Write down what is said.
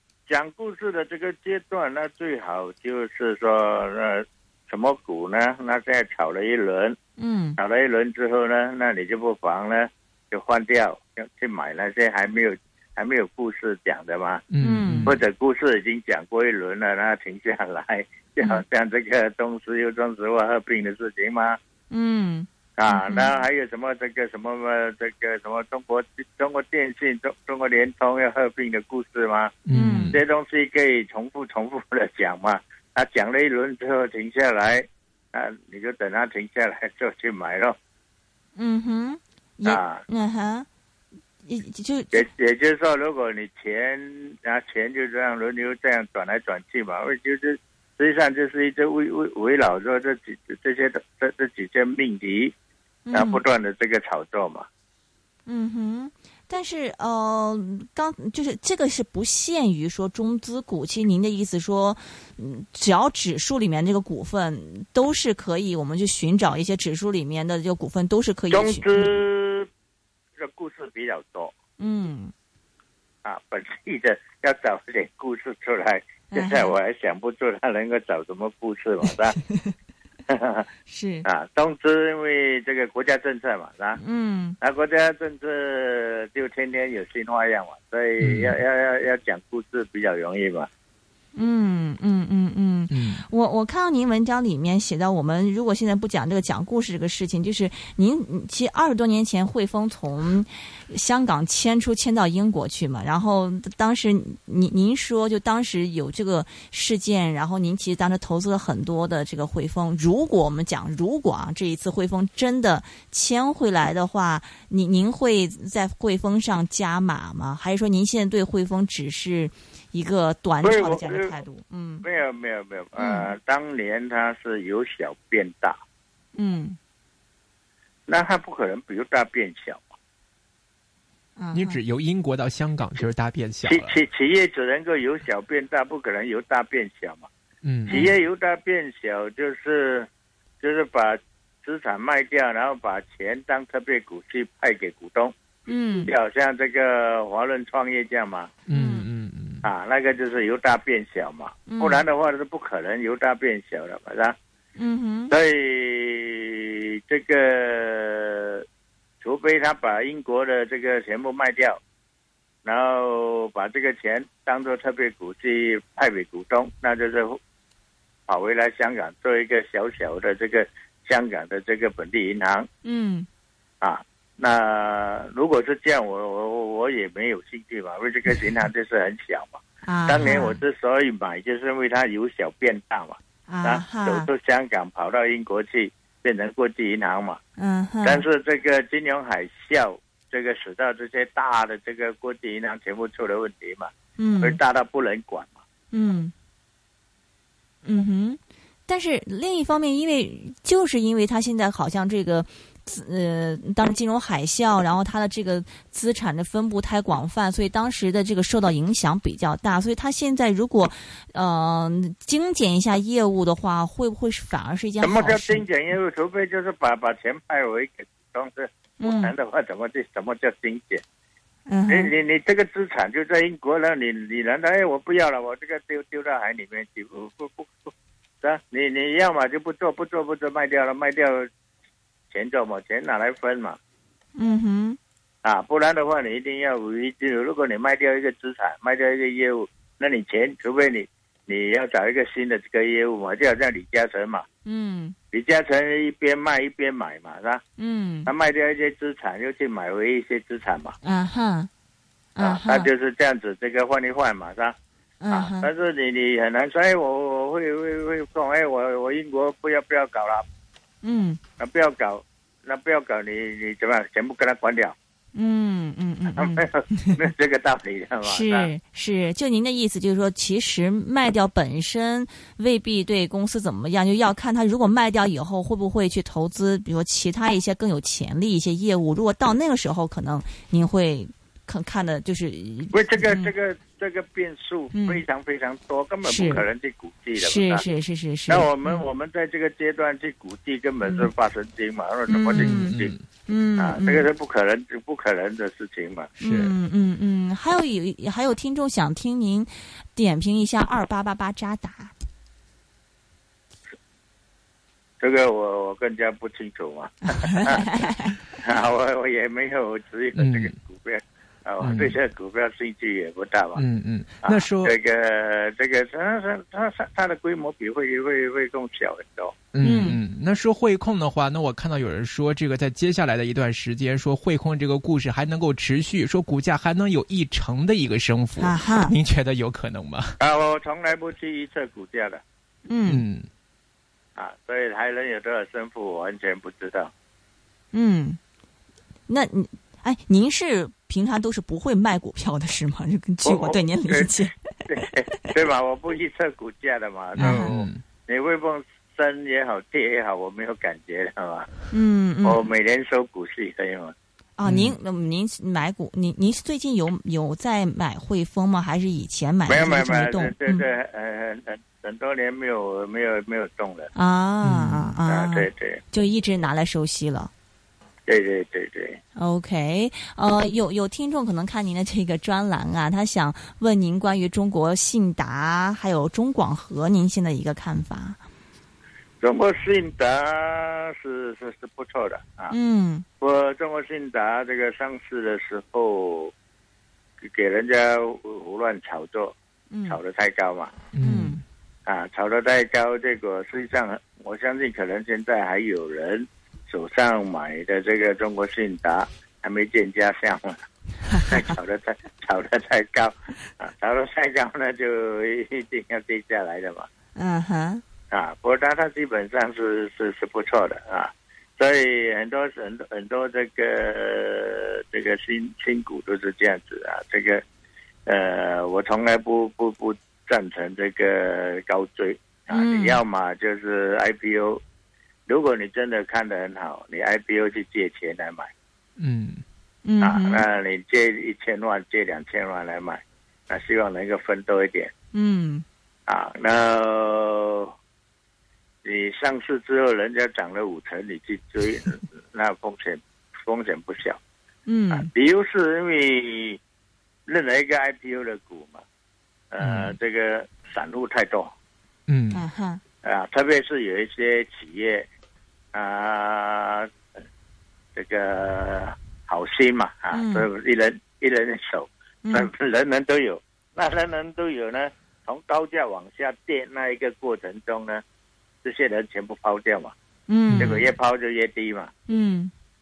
讲故事的这个阶段，那最好就是说，呃，什么股呢？那现在炒了一轮，嗯炒了一轮之后呢，那你就不妨呢，就换掉，就去买那些还没有还没有故事讲的嘛，嗯或者故事已经讲过一轮了，那停下来，就好像这个中石油、中石化合并的事情嘛。嗯啊，嗯那还有什么这个什么呃这个什么中国中国电信、中中国联通要合并的故事吗？嗯这些东西可以重复重复的讲嘛。他讲了一轮之后停下来，啊，你就等他停下来之后去买咯。嗯哼，也啊，嗯哼，也就也也就是说，如果你钱啊钱就这样轮流这样转来转去嘛，为就是实际上就是一直围围围绕着这几这些的这这几件命题，然啊后不嗯断的这个炒作嘛。嗯哼。但是呃，刚就是这个是不限于说中资股，其实您的意思说，嗯，只要指数里面这个股份都是可以，我们去寻找一些指数里面的这个股份都是可以中去。资的故事比较多嗯，啊，本地的要找一点故事出来。现哎嗯在我还想不出他能够找什么故事嘛，是吧？是， 啊，中资因为这个国家政策嘛，是吧？嗯那啊国家政策就天天有新花样嘛，所以嗯要、要要要讲故事比较容易嘛。嗯嗯嗯嗯，嗯我我看到您文章里面写到，我们如果现在不讲这个讲故事这个事情，就是您嗯其实二十多年前汇丰从香港迁出迁到英国去嘛，然后当时您您说就当时有这个事件，然后您其实当时投资了很多的这个汇丰。如果我们讲如果啊这一次汇丰真的迁回来的话，您您会在汇丰上加码吗？还是说您现在对汇丰只是一个短不是炒的我这样的态度？嗯没有没有没有，嗯呃，当年它是由小变大，嗯。那它不可能由大变小。嗯你哼只由英国到香港就是大变小企了，企企业只能够由小变大，不可能由大变小嘛。嗯企业由大变小，就是就是把资产卖掉，然后把钱当特别股息派给股东，嗯就好像这个华润创业这样嘛，嗯嗯嗯啊，那个就是由大变小嘛，嗯不然的话是不可能由大变小的嘛，是吧？嗯哼所以这个，除非他把英国的这个全部卖掉，然后把这个钱当做特别股息派给股东，那就是跑回来香港做一个小小的这个香港的这个本地银行嗯啊。那如果是这样，我我我我也没有兴趣嘛，因为这个银行就是很小啊嘛。哈，当年我之所以买，就是因为它由小变大嘛。啊啊，哈走，出香港跑到英国去，变成国际银行嘛。嗯哼，但是这个金融海啸，这个使到这些大的这个国际银行全部出了问题嘛，嗯而大到不能管嘛。嗯嗯哼，但是另一方面，因为就是因为它现在好像这个。资呃，当时金融海啸，然后它的这个资产的分布太广泛，所以当时的这个受到影响比较大。所以它现在如果呃精简一下业务的话，会不会是反而是一件什好么叫事精简业务？除非就是把把钱派回给公司，不嗯然的话，怎么这什么叫精简？嗯你哼你你这个资产就在英国了，你你难道哎我不要了，我这个丢丢到海里面去，我不不不，是啊，你你要么就不做，不做不做卖掉了，卖掉钱做嘛，钱拿来分嘛，嗯哼啊，不然的话你一定要有一定，如果你卖掉一个资产，卖掉一个业务，那你钱除非你你要找一个新的这个业务嘛，就好像李嘉诚嘛，嗯李嘉诚一边卖一边买嘛，是吧？嗯他卖掉一些资产，又去买回一些资产嘛，啊哈啊啊，哈他就是这样子，这个换一换嘛，是吧？啊啊，哈但是你你很难说，哎，我我会会会说，哎，我我英国不要不要搞了，嗯那不要搞，那不要搞，你你怎么样，全部跟他关掉，嗯嗯嗯嗯没有 没有这个道理的嘛，吧是是，就您的意思就是说，其实卖掉本身未必对公司怎么样，就要看他如果卖掉以后会不会去投资，比如其他一些更有潜力一些业务。如果到那个时候，可能您会看看的就是不是这个嗯这个这个变数嗯非常非常多，根本是不可能去估计的，是吧是是是是。那我们嗯我们在这个阶段去估计，根本是发神经嘛，那怎么去估计嗯嗯，啊？嗯这个是不可能不可能的事情嘛。是。嗯嗯嗯，还有有还有听众想听您点评一下二八八八渣打。这个我我更加不清楚 嘛， 啊，我我也没有持有这个股票，啊，我对这个股票兴趣也不大嘛。嗯嗯，啊那说这个这个它它它它它的规模比会会会更小很多。嗯嗯，那说汇控的话，那我看到有人说这个在接下来的一段时间，说汇控这个故事还能够持续，说股价还能有一成的一个升幅，啊哈，您觉得有可能吗？啊，我从来不去预测股价的嗯嗯啊，所以还能有多少胜负，我完全不知 道。嗯，那你哎，您是平常都是不会卖股票的是吗？就根据我我我对您理解，哦对对吧？我不预测股价的嘛，那我嗯你会碰升也好，跌也好，我没有感觉的嘛。嗯我嗯，每年收股息可以吗？啊，嗯您您买股，您您最近有有在买汇丰吗？还是以前买没有一没有直没有，动？这这嗯这呃很哎很多年没有没有没有动了啊啊啊！啊，对对就一直拿来收息了。对对对对， OK，呃，有有听众可能看您的这个专栏啊，他想问您关于中国信达还有中广核您现在一个看法。中国信达是是是不错的啊！嗯我中国信达这个上市的时候，给给人家胡胡乱炒作，嗯炒得太高嘛嗯啊，炒得太高，结果实际上我相信可能现在还有人手上买的这个中国信达还没见家乡嘛。 炒得太炒得太高啊，炒得太高那就一定要跌下来的嘛嗯哼啊。不过它它基本上是是是不错的啊，所以很多很多很多这个这个新新股都是这样子啊。这个呃，我从来不不不赞成这个高追啊，嗯你要么就是 IPO。如果你真的看得很好，你 IPO 去借钱来买，嗯嗯啊，哼那你借一千万、借两千万来买，那希望能够分多一点嗯啊。那你上市之后，人家涨了五成，你去 追，那风险风险不小啊嗯。理由是因为任何一个 IPO 的股嘛，呃，嗯这个散户太多嗯啊哈，啊，特别是有一些企业啊，这个好心嘛啊，嗯所以一人一人一手。嗯那 人人都有，那人人都有呢。从高价往下跌那一个过程中呢，这些人全部抛掉嘛，嗯，结果越抛就越低嘛，嗯